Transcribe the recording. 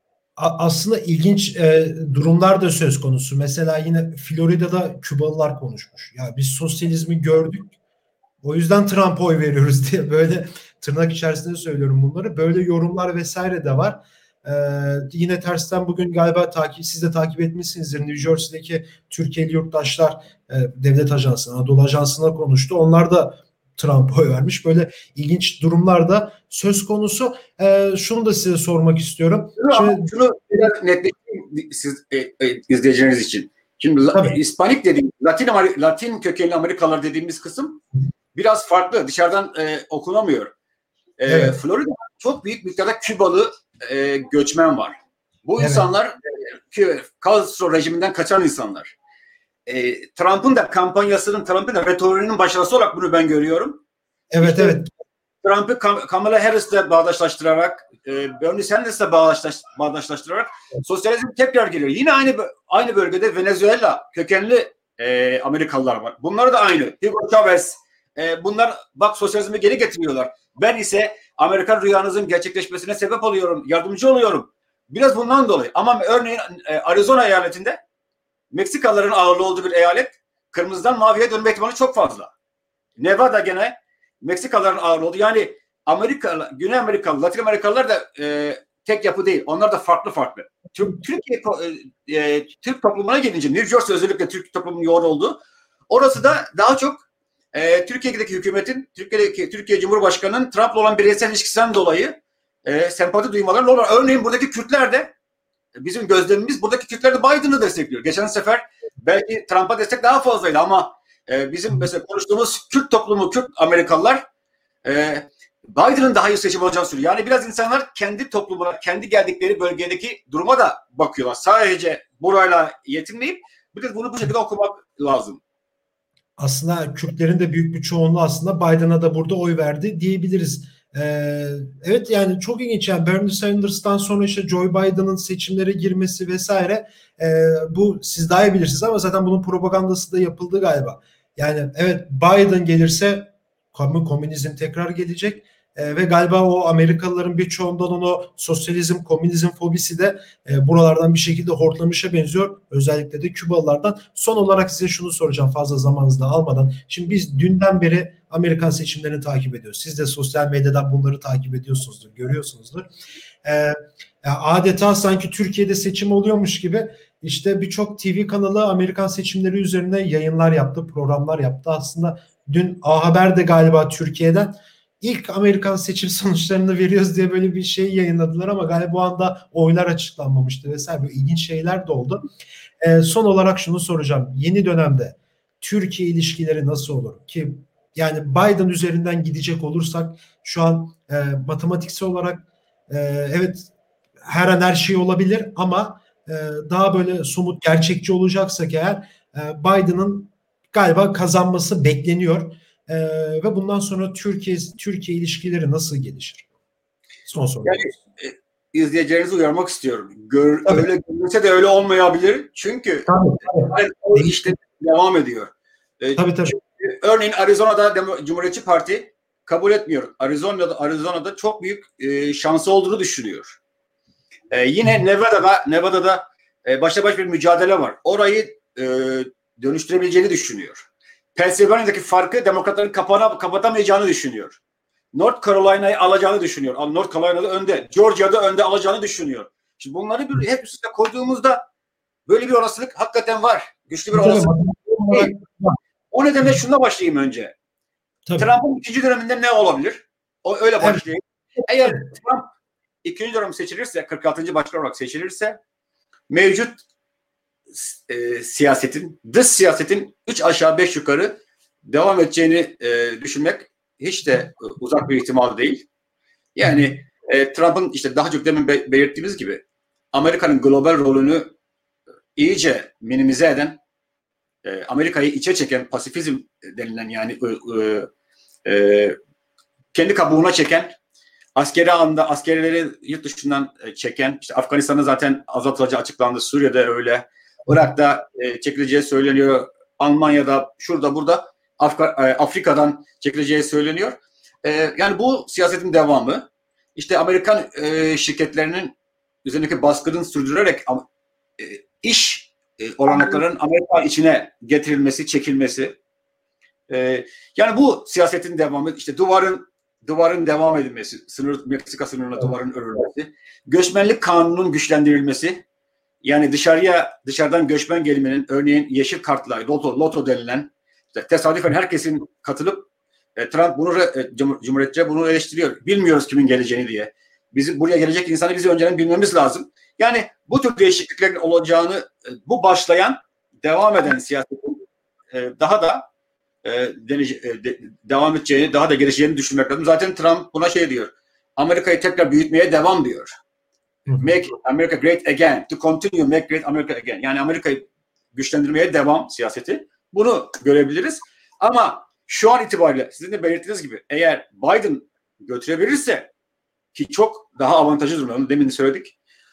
aslında ilginç e, durumlar da söz konusu. Mesela yine Florida'da Kübalılar konuşmuş. Ya biz sosyalizmi gördük. O yüzden Trump'a oy veriyoruz diye böyle tırnak içerisinde söylüyorum bunları. Böyle yorumlar vesaire de var. Ee, yine tersten bugün galiba takip siz de takip etmişsinizdir. New Jersey'deki Türkiye'li yurttaşlar e, devlet ajansına, Anadolu Ajansı'na konuştu. Onlar da Trump'a oy vermiş. Böyle ilginç durumlar da söz konusu. Ee, şunu da size sormak istiyorum. Şimdi, şunu biraz netleştireyim siz e, e, izleyicileriniz için. Şimdi Tabii. İspanik dediğimiz, Latin, Latin kökenli Amerikalılar dediğimiz kısım biraz farklı. Dışarıdan e, okunamıyor. E, evet. Florida çok büyük miktarda Kübalı e, göçmen var. Bu evet. insanlar e, Castro rejiminden kaçan insanlar. E, Trump'ın da kampanyasının, Trump'ın da retoriğinin başarısı olarak bunu ben görüyorum. Evet işte, evet. Trump'ı Kamala Harris'le bağdaşlaştırarak, e, Bernie Sanders'le bağdaşlaş, bağdaşlaştırarak sosyalizm tekrar geliyor. Yine aynı aynı bölgede Venezuela kökenli e, Amerikalılar var. Bunlar da aynı. Hugo Chavez. E, bunlar bak sosyalizmi geri getiriyorlar. Ben ise Amerikan rüyanızın gerçekleşmesine sebep oluyorum, yardımcı oluyorum. Biraz bundan dolayı. Ama örneğin e, Arizona eyaletinde Meksikalıların ağırlığı olduğu bir eyalet kırmızıdan maviye dönme ihtimali çok fazla. Nevada gene Meksikalıların ağırlığı oldu. Yani Amerika, Güney Amerikalı, Latin Amerikalılar da e, tek yapı değil. Onlar da farklı farklı. Türkiye e, e, Türk toplumuna gelince New Jersey özellikle Türk toplumunun yoğun olduğu orası da daha çok e, Türkiye'deki hükümetin, Türkiye'deki Türkiye Cumhurbaşkanı'nın Trump'la olan bireysel ilişkisinden dolayı e, sempati duymaları normal. Örneğin buradaki Kürtler de bizim gözlemimiz buradaki Kürtler de Biden'ı destekliyor. Geçen sefer belki Trump'a destek daha fazlaydı ama e, bizim mesela konuştuğumuz Kürt toplumu, Kürt Amerikalılar e, Biden'ın daha iyi seçim olacağını söylüyor. Yani biraz insanlar kendi toplumuna, kendi geldikleri bölgedeki duruma da bakıyorlar. Sadece burayla yetinmeyip bir de bunu bu şekilde okumak lazım aslında Kürtlerin de büyük bir çoğunluğu aslında Biden'a da burada oy verdi diyebiliriz. Ee, evet yani çok ilginç yani Bernie Sanders'tan sonra işte Joe Biden'ın seçimlere girmesi vesaire e, bu siz daha iyi bilirsiniz ama zaten bunun propagandası da yapıldı galiba. Yani evet Biden gelirse komünizm tekrar gelecek e, ve galiba o Amerikalıların birçoğundan onu sosyalizm, komünizm fobisi de e, buralardan bir şekilde hortlamışa benziyor. Özellikle de Kübalılardan. Son olarak size şunu soracağım fazla zamanınızda almadan. Şimdi biz dünden beri Amerikan seçimlerini takip ediyoruz. Siz de sosyal medyadan bunları takip ediyorsunuzdur, görüyorsunuzdur. E, adeta sanki Türkiye'de seçim oluyormuş gibi işte birçok TV kanalı Amerikan seçimleri üzerine yayınlar yaptı, programlar yaptı. Aslında dün A Haber'de galiba Türkiye'den ilk Amerikan seçim sonuçlarını veriyoruz diye böyle bir şey yayınladılar ama galiba bu anda oylar açıklanmamıştı vesaire böyle ilginç şeyler de oldu. E, son olarak şunu soracağım. Yeni dönemde Türkiye ilişkileri nasıl olur? Ki yani Biden üzerinden gidecek olursak şu an e, matematiksel olarak e, evet her an her şey olabilir ama e, daha böyle somut gerçekçi olacaksak eğer e, Biden'ın galiba kazanması bekleniyor. E, ve bundan sonra Türkiye Türkiye ilişkileri nasıl gelişir? Son soru. Yani e, izleyicilerinizi uyarmak istiyorum. Gör, öyle görünse de öyle olmayabilir. Çünkü tabii, tabii. o işte devam ediyor. E, tabii tabii. Çünkü, örneğin Arizona'da Demo, Cumhuriyetçi Parti kabul etmiyor. Arizona'da Arizona'da çok büyük e, şansı olduğunu düşünüyor. E, yine Nevada'da Nevada'da e, başta baş bir mücadele var. Orayı e, dönüştürebileceğini düşünüyor. Pennsylvania'daki farkı demokratların kapana, kapatamayacağını düşünüyor. North Carolina'yı alacağını düşünüyor. North Carolina'da önde. Georgia'da önde alacağını düşünüyor. Şimdi bunları bir hep üstüne koyduğumuzda böyle bir olasılık hakikaten var. Güçlü bir olasılık. O nedenle şuna başlayayım önce. Trump'ın ikinci döneminde ne olabilir? O öyle başlayayım. Eğer Trump ikinci dönem seçilirse, 46. başkan olarak seçilirse mevcut e, siyasetin, dış siyasetin üç aşağı beş yukarı devam edeceğini e, düşünmek hiç de uzak bir ihtimal değil. Yani e, Trump'ın işte daha çok demin be, belirttiğimiz gibi Amerika'nın global rolünü iyice minimize eden, e, Amerika'yı içe çeken pasifizm denilen yani e, e, kendi kabuğuna çeken askeri anda askerleri yurt dışından e, çeken, işte Afganistan'da zaten azatılacağı açıklandı, Suriye'de öyle, Irak'ta e, çekileceği söyleniyor, Almanya'da, şurada, burada, Afka, e, Afrika'dan çekileceği söyleniyor. E, yani bu siyasetin devamı, işte Amerikan e, şirketlerinin üzerindeki baskının sürdürerek e, iş e, olanakların Amerika içine getirilmesi, çekilmesi, e, yani bu siyasetin devamı, işte duvarın duvarın devam edilmesi, sınır Meksika sınırına evet. duvarın örülmesi, göçmenlik kanununun güçlendirilmesi, yani dışarıya dışarıdan göçmen geliminin örneğin yeşil kartla loto, loto denilen işte tesadüfen herkesin katılıp e, Trump bunu e, Cumhuriyetçi bunu eleştiriyor. Bilmiyoruz kimin geleceğini diye. Bizim buraya gelecek insanı bizi önceden bilmemiz lazım. Yani bu tür değişikliklerin olacağını e, bu başlayan devam eden siyasetin e, daha da e, devam edeceğini, daha da gelişeceğini düşünmek lazım. Zaten Trump buna şey diyor. Amerika'yı tekrar büyütmeye devam diyor. Make America great again. To continue make great America again. Yani Amerika'yı güçlendirmeye devam siyaseti. Bunu görebiliriz. Ama şu an itibariyle sizin de belirttiğiniz gibi eğer Biden götürebilirse ki çok daha avantajlı durumda. Demin de söyledik.